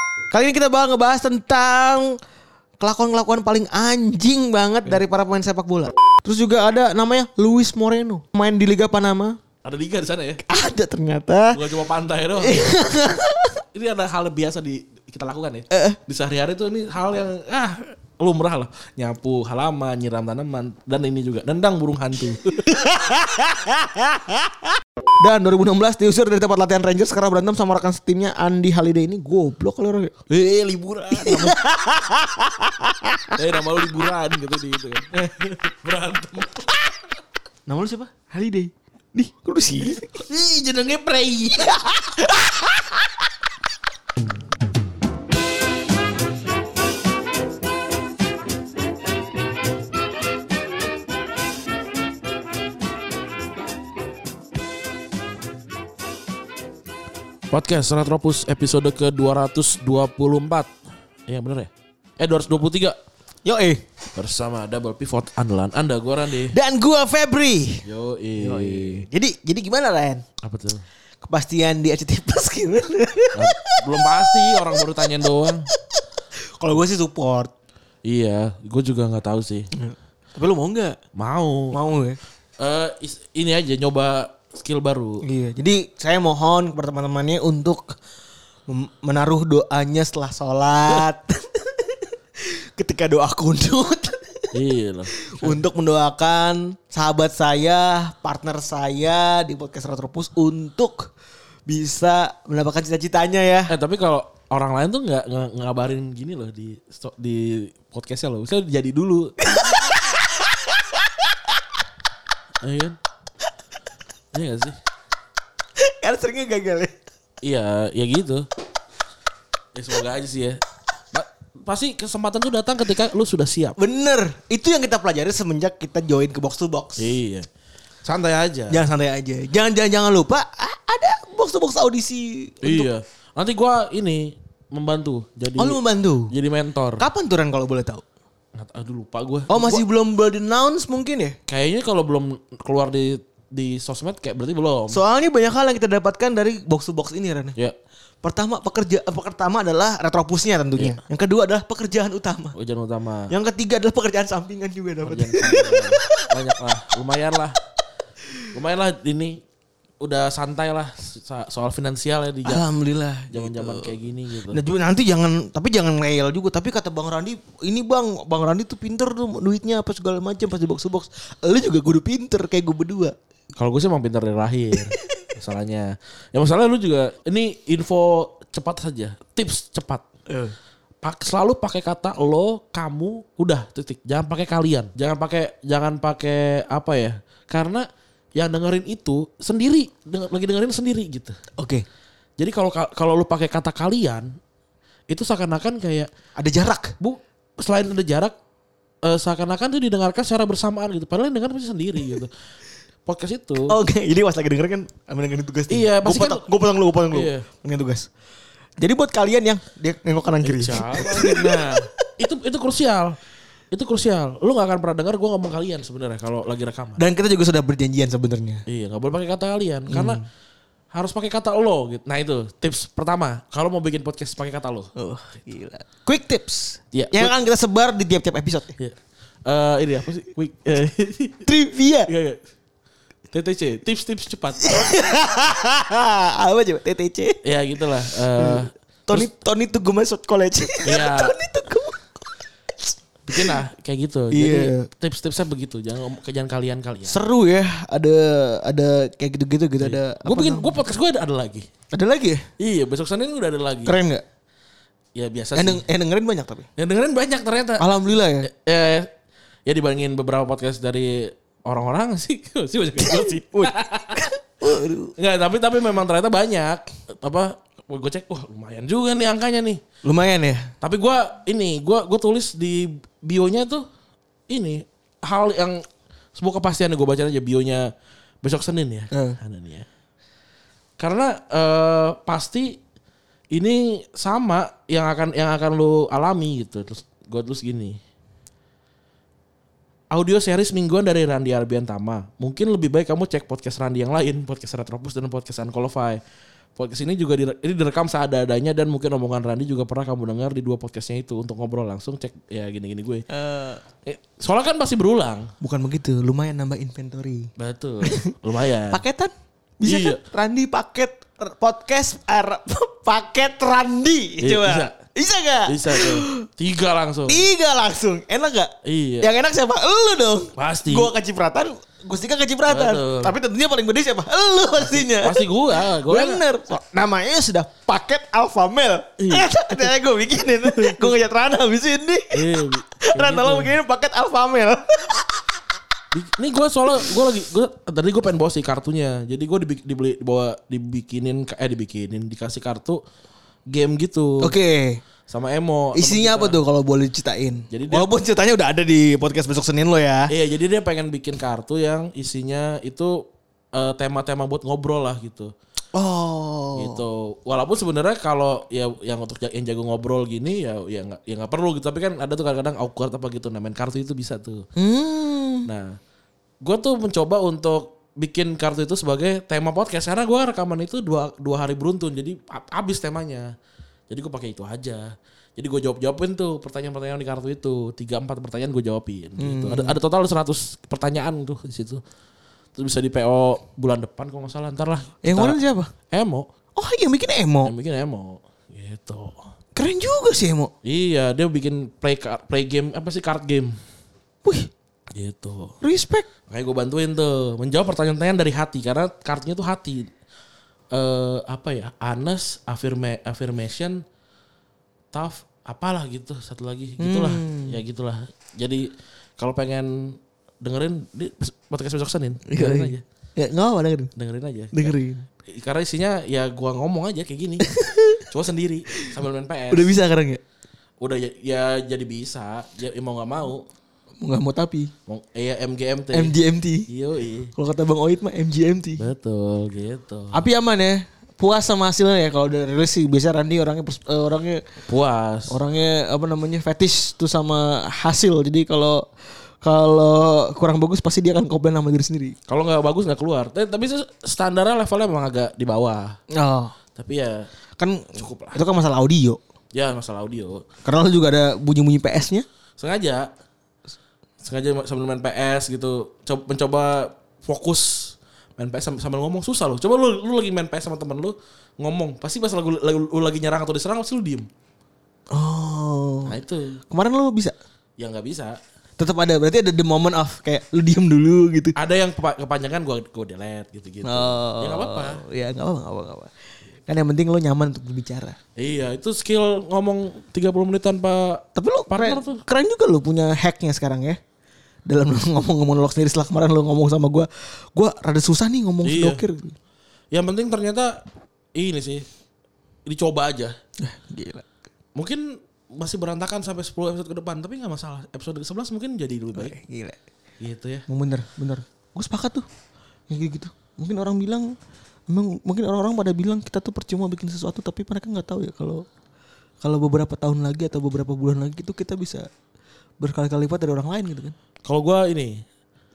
Kali ini kita bakal ngebahas tentang kelakuan-kelakuan paling anjing banget dari para pemain sepak bola. Terus juga ada namanya Luis Moreno, main di Liga Panama. Ada liga di sana ya. Ada ternyata. Bukan cuma pantai doang. ini ada hal biasa di kita lakukan ya. Eh. Di sehari-hari tuh ini hal yang ah lumrah loh. Nyapu halaman, nyiram tanaman dan ini juga nendang burung hantu. Dan 2016 diusir dari tempat latihan Rangers karena berantem sama rekan setimnya Andy Halliday ini goblok kali orang. eh liburan. Nama- eh nama lu liburan gitu di gitu kan. Berantem. Nama lu siapa? Halliday. Nih, kok lu sih? Ih jenenge Prey. Podcast Retropus episode ke-224 Iya bener ya? Eh 223 Yo eh. Bersama Double Pivot Andalan Anda Gue Randi Dan gua Febri. Yoi Jadi jadi gimana Ren? Apa tuh? Kepastian di ACT Plus gimana? Belum pasti orang baru tanyain doang Kalau gua sih support. Iya, gue juga nggak tahu sih. Tapi lu mau nggak? Mau. Mau ya. Eh is- ini aja nyoba skill baru. Iya, jadi saya mohon kepada teman-temannya untuk mem- menaruh doanya setelah sholat. Ketika doa kunut. iya loh. untuk mendoakan sahabat saya, partner saya di podcast Retropus untuk bisa mendapatkan cita-citanya ya. Eh tapi kalau orang lain tuh nggak nggak ngabarin gini loh di sto- di podcastnya loh. Bisa jadi dulu. Iya kan? Iya gak sih? Karena seringnya gagal ya. Iya, ya gitu. Ya semoga aja sih ya. Pa- Pasti kesempatan tuh datang ketika lu sudah siap. Bener, itu yang kita pelajari semenjak kita join ke box to box. Iya. Santai aja. Jangan santai aja. Jangan jangan jangan lupa a- ada box to box audisi. Iya. Nanti gua ini membantu jadi Oh, lu membantu. jadi mentor. Kapan tuh Ren kalau boleh tahu? Nggak- Aduh lupa gua. Oh masih belum belum announce mungkin ya? Kayaknya kalau belum keluar di di sosmed kayak berarti belum. Soalnya banyak hal yang kita dapatkan dari box to box ini Ren. ya. Pertama pekerja eh, pertama adalah retropusnya tentunya. Yang kedua adalah pekerjaan utama. Hujan Oh, utama. Yang ketiga adalah pekerjaan sampingan juga dapat. Hujan utama. Banyak lah. Lumayan lah. Lumayan lah ini udah santai lah so- soal finansial ya di ja- Alhamdulillah. zaman-zaman kayak gini gitu. Ah, Nah, juga nanti jangan tapi jangan ngeyel juga tapi kata Bang Randi ini Bang Bang Randi tuh pinter tuh duitnya apa segala macam pas di box to box. Lu juga kudu pinter kayak gue berdua. Kalau gue sih emang pintar dari lahir. masalahnya. Ya masalahnya lu juga ini info cepat saja. Tips cepat. Pak, selalu pakai kata lo, kamu, udah titik. Jangan pakai kalian. Jangan pakai jangan pakai apa ya? Karena yang dengerin itu sendiri, denger- lagi dengerin sendiri gitu. Oke. Jadi kalau ka- kalau lu pakai kata kalian itu seakan-akan kayak Ada jarak. Bu, selain ada jarak eh, seakan-akan itu didengarkan secara bersamaan gitu. Padahal yang dengar pasti sendiri gitu. Podcast itu Oke, Oh, jadi pas lagi dengerin kan mendengarin tugas. nih. Iya, gua pasti kan- potong, gua potong lu, gua potong lu. Iya. Mendengarin tugas. Jadi buat kalian yang Iya. dia nengok kanan kiri. nah, itu itu krusial. Itu krusial. Lu nggak akan pernah dengar gue ngomong kalian sebenarnya kalau lagi rekaman. Dan kita juga sudah berjanjian sebenarnya. Iya, nggak boleh pakai kata kalian Hmm. karena harus pakai kata lo gitu. Nah, itu tips pertama. Kalau mau bikin podcast pakai kata lo. Oh, gila. Quick tips. Iya, Yang quick- akan kita sebar di tiap-tiap episode. Iya. Eh, ini apa sih? Quick. Eh, Trivia. iya, iya. TTC, tips-tips cepat. Apa coba TTC? ya gitulah. Eh, Tony Tony Tuguma Shot College. Iya. Tony Tuguma. bikin lah kayak gitu. Iya. Jadi tips-tipsnya begitu. Jangan ngom- jangan kalian kalian. Seru ya, ada ada kayak gitu-gitu gitu ada Gue apa bikin namanya? gue podcast gue ada, ada lagi. ada lagi ya? Iya, besok Senin udah ada lagi. Keren nggak? Ya Yang, biasa sih. deng- yang dengerin banyak tapi. Yang dengerin banyak ternyata. Alhamdulillah ya. Eh, ya dibandingin beberapa podcast dari orang-orang sih sih banyak yang ikut sih. Waduh. Enggak, tapi tapi memang ternyata banyak. Apa gue cek, wah lumayan juga nih angkanya nih. Lumayan ya. Tapi gua ini, gua gua tulis di bionya tuh ini hal yang sebuah kepastian gue baca aja bionya besok Senin ya. Eh. Ada nih ya. Karena eh, pasti ini sama yang akan yang akan lu alami gitu. Terus gue tulis gini. Audio series mingguan dari Randi Arbian Tama. Mungkin lebih baik kamu cek podcast Randi yang lain, podcast Retropus dan podcast Unqualified. Podcast ini juga dire- ini direkam seadanya dan mungkin omongan Randy juga pernah kamu dengar di dua podcastnya itu untuk ngobrol langsung cek ya gini-gini gue. Eh, Eh, soalnya kan pasti berulang. Bukan begitu, lumayan nambah inventory. Betul. Lumayan. Paketan? Bisa Eh. Iya. kan? Randi paket r- podcast r- paket Randi Iya, coba. bisa. Bisa gak? Bisa tuh. Tiga langsung. Tiga langsung. Enak gak? Iya. Yang enak siapa? Elu dong. Pasti. Gua kecipratan, Gustika kecipratan. Betul. Tapi tentunya paling gede siapa? Elu pastinya. Pasti gua, gua Bener. So, namanya sudah paket Alpha Male. Iya. Ada gue bikinin. gue ngajak Rana habis ini. Iya, bi- kayak Rana lo bikinin paket Alpha Male. Ini gue soalnya gue lagi gue tadi gue pengen bawa sih kartunya. Jadi gue dibeli bawa dibikinin eh dibikinin dikasih kartu game gitu. Oke. Sama Emo. Isinya apa tuh kalau boleh ceritain? Jadi dia- Walaupun ceritanya udah ada di podcast besok Senin lo ya. Iya, jadi dia pengen bikin kartu yang isinya itu eh, tema-tema buat ngobrol lah gitu. Oh. Gitu. Walaupun sebenarnya kalau ya yang untuk ja- yang jago ngobrol gini ya ya nggak ya nggak perlu gitu. Tapi kan ada tuh kadang-kadang awkward apa gitu. Nah main kartu itu bisa tuh. Hmm. Nah, gue tuh mencoba untuk bikin kartu itu sebagai tema podcast karena gue rekaman itu dua, dua hari beruntun jadi ab- abis temanya jadi gue pakai itu aja jadi gue jawab jawabin tuh pertanyaan-pertanyaan di kartu itu tiga empat pertanyaan gue jawabin gitu ada, ada total 100 pertanyaan tuh di situ terus bisa di PO bulan depan kalau nggak salah ntar lah Yang Kita- Eh, orang siapa? Emo Oh yang bikin emo. yang bikin Emo gitu Keren juga sih emo. iya dia bikin play card- play game apa sih card game Wih gitu respect. Makanya gue bantuin tuh menjawab pertanyaan-pertanyaan dari hati karena kartunya tuh hati. Eh apa ya? Honest, affirma- affirmation, tough, apalah gitu satu lagi gitulah. Ya gitulah. Jadi kalau pengen dengerin di podcast besok Senin, dengerin aja. Ya nggak apa dengerin. Iya, Dengerin aja. Dengerin. Karena isinya ya gua ngomong aja kayak gini. Cuma sendiri sambil main PS. Udah bisa sekarang ya? Udah ya, ya jadi bisa. Ya, mau nggak mau. Nggak mau tapi. Mau eh, ya MGMT. MGMT. Yoi. Kalau kata Bang Oit mah MGMT. Betul gitu. Api aman ya. Puas sama hasilnya ya kalau udah rilis sih biasa Randy orangnya pers- eh, orangnya Puas. Oh. orangnya apa namanya fetish tuh sama hasil. Jadi kalau kalau kurang bagus pasti dia akan komplain sama diri sendiri. Kalau nggak bagus nggak keluar. Tapi, tapi se- standarnya levelnya memang agak di bawah. Oh. Tapi ya, Kan Itu kan masalah audio. ya masalah audio. Karena lu juga ada bunyi-bunyi PS-nya. Sengaja, sengaja ma- sambil main PS gitu, co- mencoba fokus main PS sam- sambil ngomong susah loh. Coba lu, lu lagi main PS sama temen lu ngomong, pasti pas lagu, lagu- lu lagi nyerang atau diserang pasti lu diem. Oh. Nah itu Kemarin lu bisa. yang nggak bisa. Tetap ada. Berarti ada the moment of kayak lu diem dulu gitu. Ada yang kepa- kepanjangan gua gua delete gitu-gitu. Ya nggak apa-apa. Ya nggak apa-apa, nggak apa-apa. nggak apa-apa. Kan yang penting lu nyaman untuk berbicara. Iya, itu skill ngomong 30 menit tanpa Tapi lu Partner keren, tuh. keren juga lu punya hacknya sekarang ya. Dalam lu ngomong-ngomong lo sendiri setelah kemarin lu ngomong sama gua, gua rada susah nih ngomong Iya. sedokir. Yang penting ternyata ini sih dicoba aja. Eh, Gila. Mungkin masih berantakan sampai 10 episode ke depan, tapi nggak masalah. Episode ke-11 mungkin jadi lebih baik. Eh, Gila. Gitu ya. Emang bener, bener. Gue sepakat tuh. Ya kayak gitu. Mungkin orang bilang, emang mungkin orang-orang pada bilang kita tuh percuma bikin sesuatu, tapi mereka nggak tahu ya kalau kalau beberapa tahun lagi atau beberapa bulan lagi itu kita bisa berkali-kali lipat dari orang lain gitu kan. Kalau gua ini